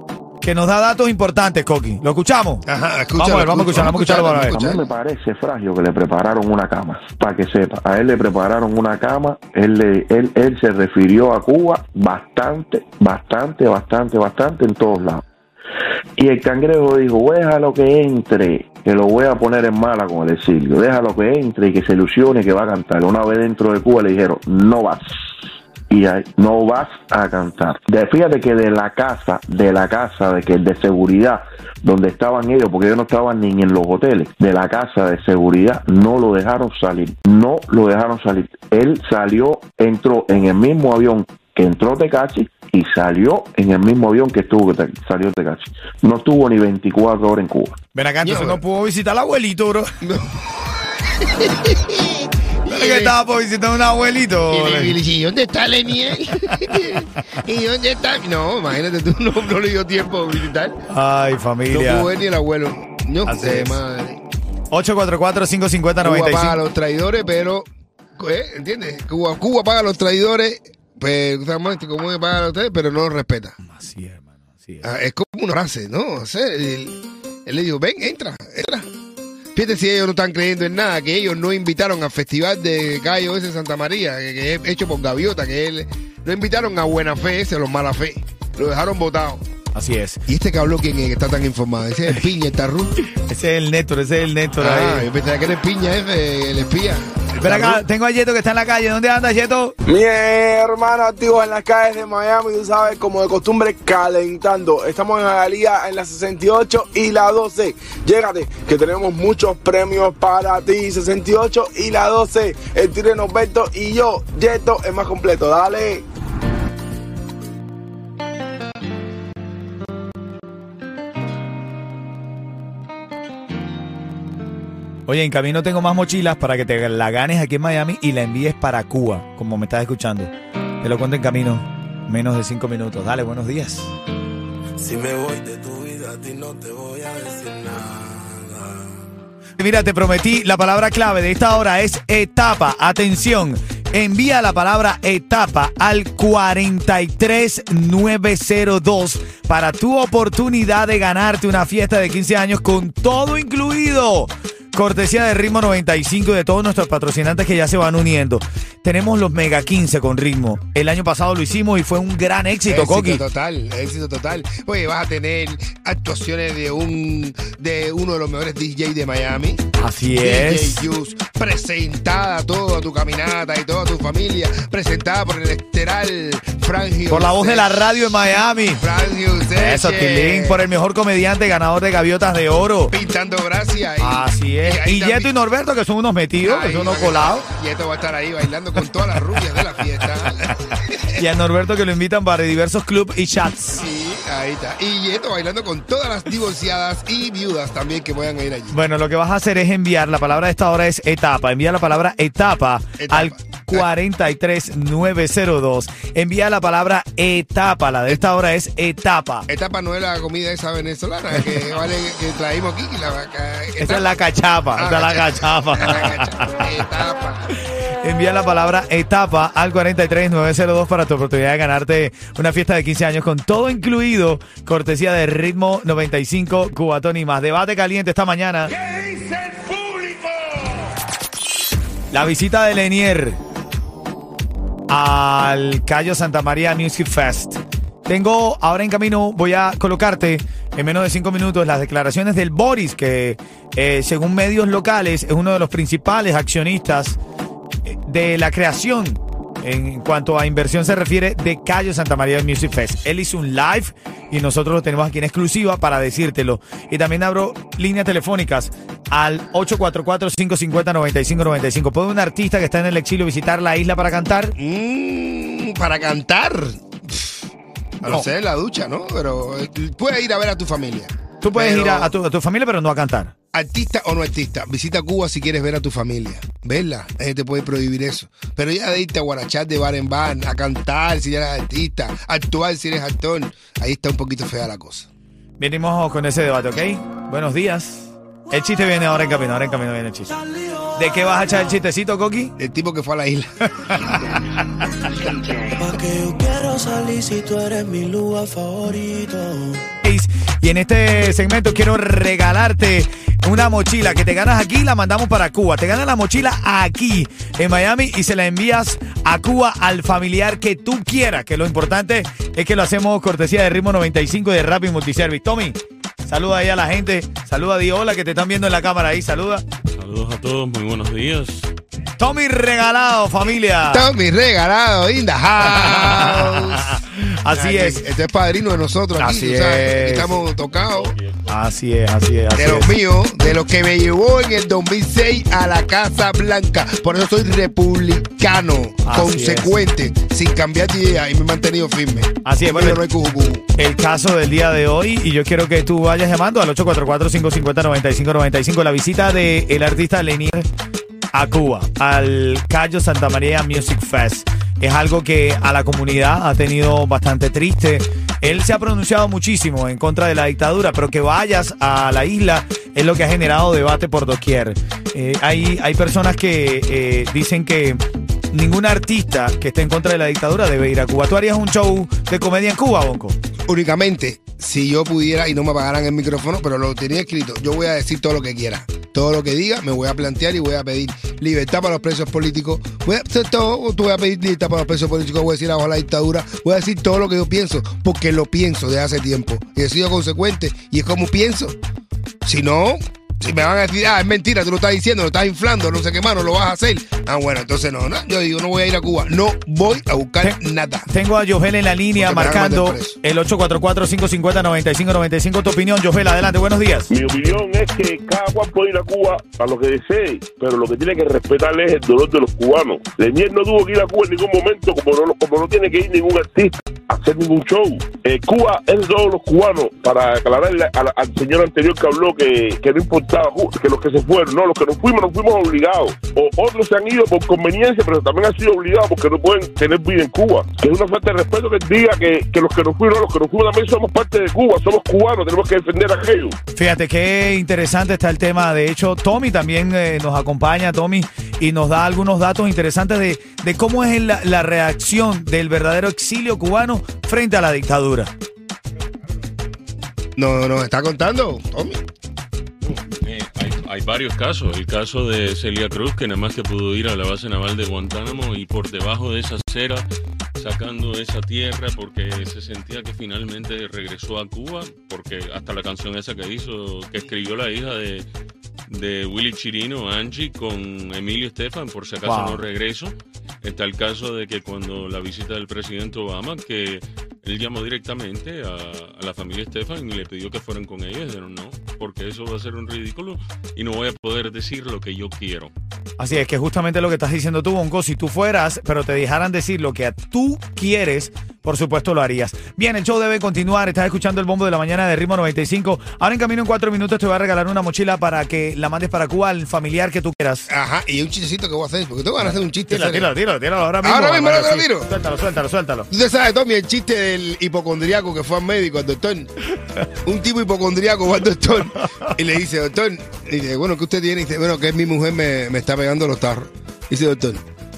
que nos da datos importantes, Coqui. ¿Lo escuchamos? Ajá, Vamos a ver, vamos a escuchar, vamos a escucharlo para ver. vamos A mí me parece frágil que le prepararon una cama, para que sepa. A él le prepararon una cama, él, le- él, él se refirió a Cuba bastante, bastante, bastante, bastante en todos lados. Y el cangrejo dijo, déjalo que entre, que lo voy a poner en mala con el exilio, déjalo que entre y que se ilusione que va a cantar. Una vez dentro de Cuba le dijeron, no vas. Y ahí, no vas a cantar. De, fíjate que de la casa, de la casa de que de seguridad, donde estaban ellos, porque ellos no estaban ni en los hoteles, de la casa de seguridad, no lo dejaron salir. No lo dejaron salir. Él salió, entró en el mismo avión que entró Tecachi y salió en el mismo avión que estuvo que te- salió Tecachi. No estuvo ni 24 horas en Cuba. Ven acá, entonces no pudo visitar al abuelito, bro. No. ¿Sabes que estaba por visitar a un abuelito? Y, le- y ¿y dónde está Lenier? ¿Y dónde está? No, imagínate, tú no, no le dio tiempo de visitar. Ay, No familia. pudo ver ni el abuelo. No es. madre. 844-550-95. Cuba paga a los traidores, pero, ¿eh? ¿entiendes? Cuba, Cuba paga a los traidores, pero, exactamente, como paga a los traidores, pero no los respeta. Así es, hermano. Así es. Ah, es como una frase, ¿no? O sea, él, él le dijo, ven, entra, entra. Fíjate si ellos no están creyendo en nada, que ellos no invitaron al festival de Gallo ese en Santa María, que, que es hecho por Gaviota, que él no invitaron a buena fe ese, a los mala fe. Lo dejaron votado. Así es. ¿Y este que habló quién es que está tan informado? Ese es el piña, el tarru. Ese es el Néstor, ese es el Néstor Ah, ahí. yo pensaba que era el piña ese, el espía. Ven acá, tengo a Yeto que está en la calle. ¿Dónde anda, Yeto? Mi hermano activo en las calles de Miami, tú sabes, como de costumbre, calentando. Estamos en Jalía en la 68 y la 12. Llégate, que tenemos muchos premios para ti. 68 y la 12. El Tigre Norberto y yo, Yeto, es más completo. Dale. Oye, en camino tengo más mochilas para que te la ganes aquí en Miami y la envíes para Cuba, como me estás escuchando. Te lo cuento en camino. Menos de cinco minutos. Dale, buenos días. Si me voy de tu vida, a ti no te voy a decir nada. Mira, te prometí, la palabra clave de esta hora es etapa. Atención, envía la palabra etapa al 43902 para tu oportunidad de ganarte una fiesta de 15 años con todo incluido. Cortesía de Ritmo 95 y de todos nuestros patrocinantes que ya se van uniendo. Tenemos los Mega 15 con Ritmo. El año pasado lo hicimos y fue un gran éxito, Coqui. Éxito total, éxito total. Oye, vas a tener actuaciones de un de uno de los mejores DJs de Miami. Así DJ es. Juice, presentada toda tu caminata y toda tu familia, presentada por el esteral Frangio. Por la voz de la radio en Miami. Frangio Eso, Tilín, por el mejor comediante ganador de Gaviotas de Oro. Pintando gracia. y- Así es. Y Yeto y Norberto, que son unos metidos, que son unos colados. Yeto va a estar ahí bailando con todas las rubias de la fiesta. Y a Norberto que lo invitan para diversos clubs y chats. Sí, ahí está. Y Yeto bailando con todas las divorciadas y viudas también que a ir allí. Bueno, lo que vas a hacer es enviar, la palabra de esta hora es etapa. Envía la palabra etapa, Etapa. al 43902. Envía la palabra etapa. La de esta hora es etapa. Etapa no es la comida esa venezolana que vale que traímos aquí. La, Esa es la cachapa. Ah, esa es la cachapa. Etapa. Envía la palabra etapa al 43902 para tu oportunidad de ganarte una fiesta de 15 años con todo incluido, cortesía de Ritmo 95, Cubatón y más. Debate caliente esta mañana. La visita de Lenier al Cayo Santa María Music Fest. Tengo ahora en camino, voy a colocarte en menos de cinco minutos las declaraciones del Boris, que eh, según medios locales es uno de los principales accionistas eh, de la creación en cuanto a inversión se refiere de Cayo Santa María Music Fest. Él hizo un live y nosotros lo tenemos aquí en exclusiva para decírtelo. Y también abro líneas telefónicas al 844-550-9595. ¿Puede un artista que está en el exilio visitar la isla para cantar? Mm, para cantar. A no No. en la ducha, ¿no? Pero eh, puedes ir a ver a tu familia. Tú puedes Pero- ir a, a tu, a tu familia, pero no a cantar. Artista o no artista, visita Cuba si quieres ver a tu familia. Verla, nadie te puede prohibir eso. Pero ya de irte a guarachar de bar en bar, a cantar si eres artista, actuar si eres actor, ahí está un poquito fea la cosa. Venimos con ese debate, ¿ok? Buenos días. El chiste viene ahora en camino, ahora en camino viene el chiste. ¿De qué vas a echar el chistecito, Coqui? El tipo que fue a la isla. Pa' que yo quiero salir si tú eres mi lugar favorito. gratis. Y en este segmento quiero regalarte una mochila que te ganas aquí y la mandamos para Cuba. Te ganas la mochila aquí en Miami y se la envías a Cuba al familiar que tú quieras. Que lo importante es que lo hacemos cortesía de Ritmo 95 y de Rapid Multiservice. Tommy, saluda ahí a la gente. Saluda a Diola que te están viendo en la cámara ahí. Saluda. Saludos a todos, muy buenos días. Tommy regalado, familia. Tommy regalado, in the house. Así O sea, es. Este es padrino de nosotros aquí, Así es. Aquí Estamos tocados. Así es, así es. Así De los míos, de los que me llevó en el 2006 a la Casa Blanca. Por eso soy republicano, Así consecuente, sin cambiar de idea y me he mantenido firme. Así es, bueno. no hay el caso del día de hoy y yo quiero que tú vayas llamando al 844-550-9595 la visita del el artista Lenier a Cuba, al Cayo Santa María Music Fest. Es algo que a la comunidad ha tenido bastante triste. Él se ha pronunciado muchísimo en contra de la dictadura, pero que vayas a la isla es lo que ha generado debate por doquier. Eh, hay, hay personas que eh, dicen que ningún artista que esté en contra de la dictadura debe ir a Cuba. ¿Tú harías un show de comedia en Cuba, Bonco? Únicamente, si yo pudiera y no me apagaran el micrófono, pero lo tenía escrito, yo voy a decir todo lo que quiera. Todo lo que diga, me voy a plantear y voy a pedir libertad para los presos políticos. Voy a hacer todo, tú voy a pedir libertad para los presos políticos, voy a decir abajo la dictadura, voy a decir todo lo que yo pienso, porque lo pienso de hace tiempo. Y he sido consecuente, y es como pienso. Si no, si me van a decir, ah, es mentira, tú lo estás diciendo, lo estás inflando, no sé qué más, no lo vas a hacer. Ah, bueno, entonces no, no, yo digo, no voy a ir a Cuba, no voy a buscar nada. Tengo a Yogel en la línea Porque marcando el 844-550-9595. Tu opinión, Yogel, adelante, buenos días. Mi opinión es que cada cual puede ir a Cuba a lo que desee, pero lo que tiene que respetarle es el dolor de los cubanos. Lenier no tuvo que ir a Cuba en ningún momento, como no, como no tiene que ir ningún artista a hacer ningún show. Eh, Cuba es de todos los cubanos, para aclararle al, al señor anterior que habló que, que no importaba Cu- que los que se fueron, no, los que nos fuimos, nos fuimos obligados. O otros se han ido por conveniencia, pero también han sido obligados porque no pueden tener vida en Cuba. Que es una falta de respeto que diga que, que los que nos fuimos, no, los que nos fuimos también somos parte de Cuba, somos cubanos, tenemos que defender aquello. Fíjate qué interesante está el tema. De hecho, Tommy también eh, nos acompaña, Tommy, y nos da algunos datos interesantes de, de cómo es la, la reacción del verdadero exilio cubano frente a la dictadura. No, nos está contando, Tommy. Hay, varios casos. El caso de Celia Cruz, que nada más que pudo ir a la base naval de Guantánamo y por debajo de esa acera, sacando esa tierra porque se sentía que finalmente regresó a Cuba, porque hasta la canción esa que hizo, que escribió la hija de, de Willy Chirino, Angie, con Emilio Estefan, por si acaso Wow. no regreso. Está el caso de que cuando la visita del presidente Obama, que él llamó directamente a, a la familia Estefan y le pidió que fueran con ella. Y dijeron no, porque eso va a ser un ridículo y no voy a poder decir lo que yo quiero. Así es que justamente lo que estás diciendo tú, Bonco, si tú fueras, pero te dejaran decir lo que tú quieres, por supuesto lo harías. Bien, el show debe continuar. Estás escuchando el bombo de la mañana de Ritmo 95. Ahora en camino en cuatro minutos te voy a regalar una mochila para que la mandes para Cuba al familiar que tú quieras. Ajá, y un chistecito que voy a hacer, porque te van a hacer un chiste. Tíralo, tíralo, tíralo, tíralo ahora mismo. Ahora mismo lo tiro. Suéltalo, suéltalo, suéltalo. Tú sabes, Tommy, el chiste del hipocondriaco que fue al médico, al doctor. Un tipo hipocondriaco va al doctor y le dice, doctor, y dice, bueno, ¿qué usted tiene? Y dice, bueno, que mi mujer me, me está pegando los tarros. Dice, doctor,